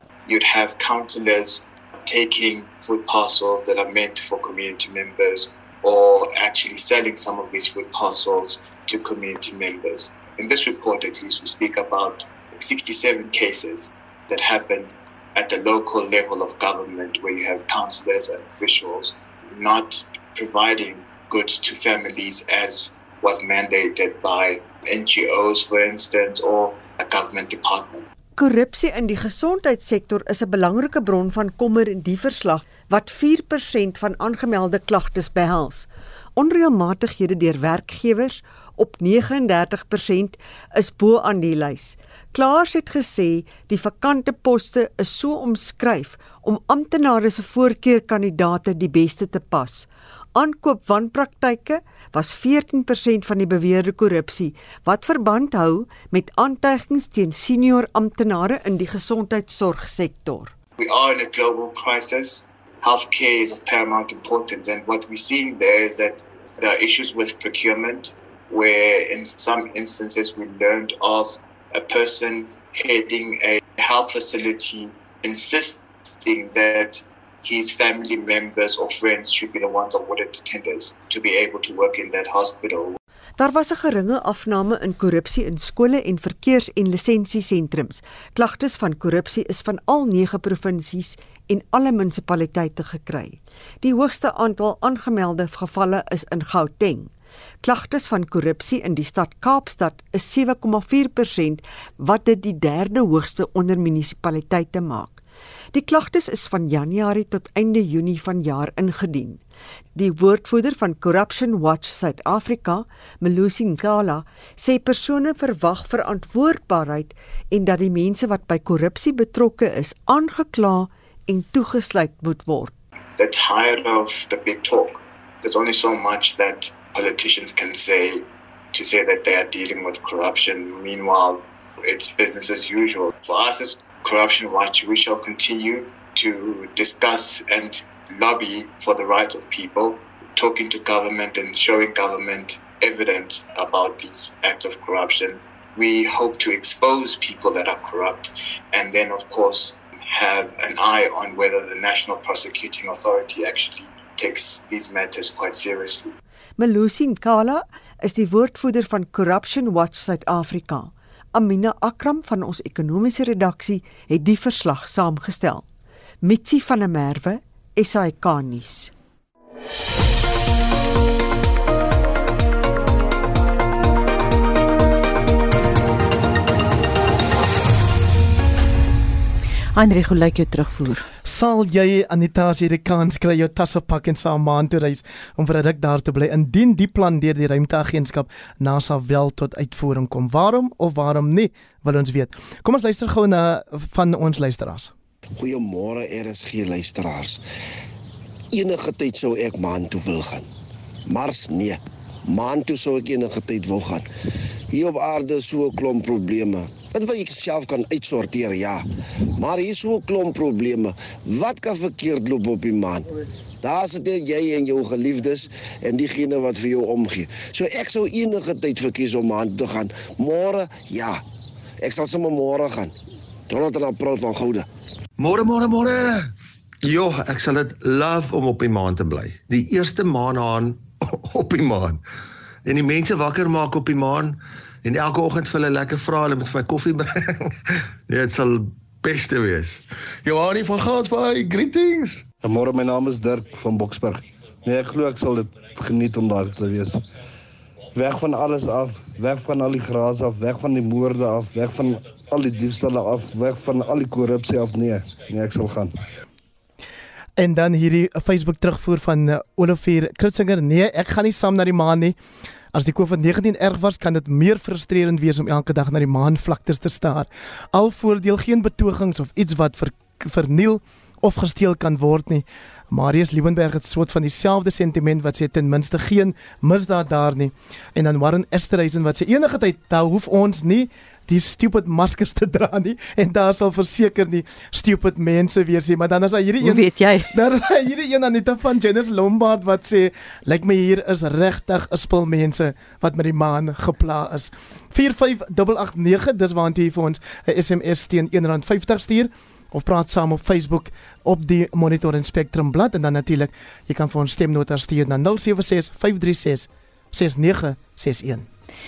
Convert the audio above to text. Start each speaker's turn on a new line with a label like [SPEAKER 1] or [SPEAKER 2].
[SPEAKER 1] You'd have councillors taking food parcels that are meant for community members or actually selling some of these food parcels to community members. In this report, at least, we speak about 67 cases that happened at the local level of government where you have councillors and officials not providing goods to families as was mandated by NGOs, for instance, or a government department.
[SPEAKER 2] Korrupsie in die gesondheidssektor is 'n belangrike bron van kommer in die verslag wat 4% van aangemelde klagtes behels. Onreëlmatighede deur werkgewers op 39% is bo aan die lys. Klaars het gesê die vakante poste is so omskryf om amptenare se voorkeurkandidate die beste te pas aankoop wanpraktyke was 14% van die beweerde korrupsie wat verband hou met aantuigings teen senior amptenare in die gesondheidsorgsektor.
[SPEAKER 1] We are in a global crisis. Healthcare is of paramount importance and what we're seeing there is that there are issues with procurement where in some instances we learned of a person heading a health facility insisting that his family members or friends should be the ones awarded tenders to be able to work in that hospital.
[SPEAKER 2] Daar was 'n geringe afname in korrupsie in skole en verkeers- en lisensiesentrums. Klagtes van korrupsie is van al 9 provinsies en alle munisipaliteite gekry. Die hoogste aantal aangemelde gevalle is in Gauteng. Klagtes van korrupsie in die stad Kaapstad is 7,4% wat dit die derde hoogste onder munisipaliteite maak. Die klagtes is van Januarie tot einde Junie vanjaar ingedien. Die woordvoerder van Corruption Watch Suid-Afrika, Melusi Nkala, sê persone verwag verantwoordbaarheid en dat die mense wat by korrupsie betrokke is, aangekla en toegesluit moet word.
[SPEAKER 1] They're tired of the big talk. There's only so much that politicians can say to say that they are dealing with corruption. Meanwhile, it's business as usual. For us as Corruption Watch, we shall continue to discuss and lobby for the rights of people, talking to government and showing government evidence about these acts of corruption. We hope to expose people that are corrupt and then, of course, have an eye on whether the National Prosecuting Authority actually takes these matters quite seriously.
[SPEAKER 2] Melusi Nkala is die woordvoerder van Corruption Watch Suid-Afrika. Amina Akram van ons ekonomiese redaksie het die verslag saamgestel. Mitsi van der Merwe, SAK nuus.
[SPEAKER 3] Andre, hoe lyk jou terugvoer?
[SPEAKER 4] Sal jy Anita as jy die kans kry jou tasse pak en saam maan toe reis om vir 'n ruk daar te bly indien die plan deur die ruimteagentskap NASA wel tot uitvoering kom? Waarom of waarom nie? Wil ons weet. Kom ons luister gou na van ons luisteraars.
[SPEAKER 5] Goeiemôre RSG luisteraars. Enige tyd sou ek maan toe wil gaan. Mars nee. Maan toe sou ek enige tyd wil gaan. Hier op aarde so 'n klomp probleme. Dit wat ek self kan uitsorteer, ja. Maar hier is so 'n klomp probleme. Wat kan verkeerd loop op die maan? Daar sit jy en jou geliefdes en diegene wat vir jou omgee. So ek sou enige tyd verkies om maan toe te gaan. Môre, ja. Ek sal sommer môre gaan. 12 April van Goude.
[SPEAKER 6] Môre, môre, môre. Jo, ek sal dit love om op die maan te bly. Die eerste maanhaan op die maan. En die mense wakker maak op die maan en elke oggend vir hulle lekker vra hulle met my koffie bring. nee, dit sal beste wees. Johanie van Gansbaai, greetings.
[SPEAKER 7] Môre my naam is Dirk van Boksburg. Nee, ek glo ek sal dit geniet om daar te wees. Weg van alles af, weg van al die gras af, weg van die moorde af, weg van al die diefstalle af, weg van al die korrupsie af. Nee, nee, ek sal gaan.
[SPEAKER 4] En dan hierdie Facebook terugvoer van uh, Olivier Kritzinger. Nee, ek gaan nie saam na die maan nie. As die COVID-19 erg was, kan dit meer frustrerend wees om elke dag na die maanvlaktes te staar. Al voordeel geen betogings of iets wat ver, verniel of gesteel kan word nie. Marius Liebenberg het soort van dieselfde sentiment wat sê ten minste geen misdaad daar nie. En dan Warren Esterhuizen wat sê enige tyd daar hoef ons nie die stupid maskers te dra nie en daar sal verseker nie stupid mense wees nie maar dan is daar hierdie
[SPEAKER 3] Hoe
[SPEAKER 4] een
[SPEAKER 3] weet jy?
[SPEAKER 4] daar is hierdie een Anita van Janice Lombard wat sê lyk my hier is regtig 'n spul mense wat met die maan gepla is 45889 dis waantoe jy vir ons 'n SMS teen R1.50 stuur of praat saam op Facebook op die Monitor en Spectrum blad en dan natuurlik jy kan vir ons stemnota stuur na 076 536 6961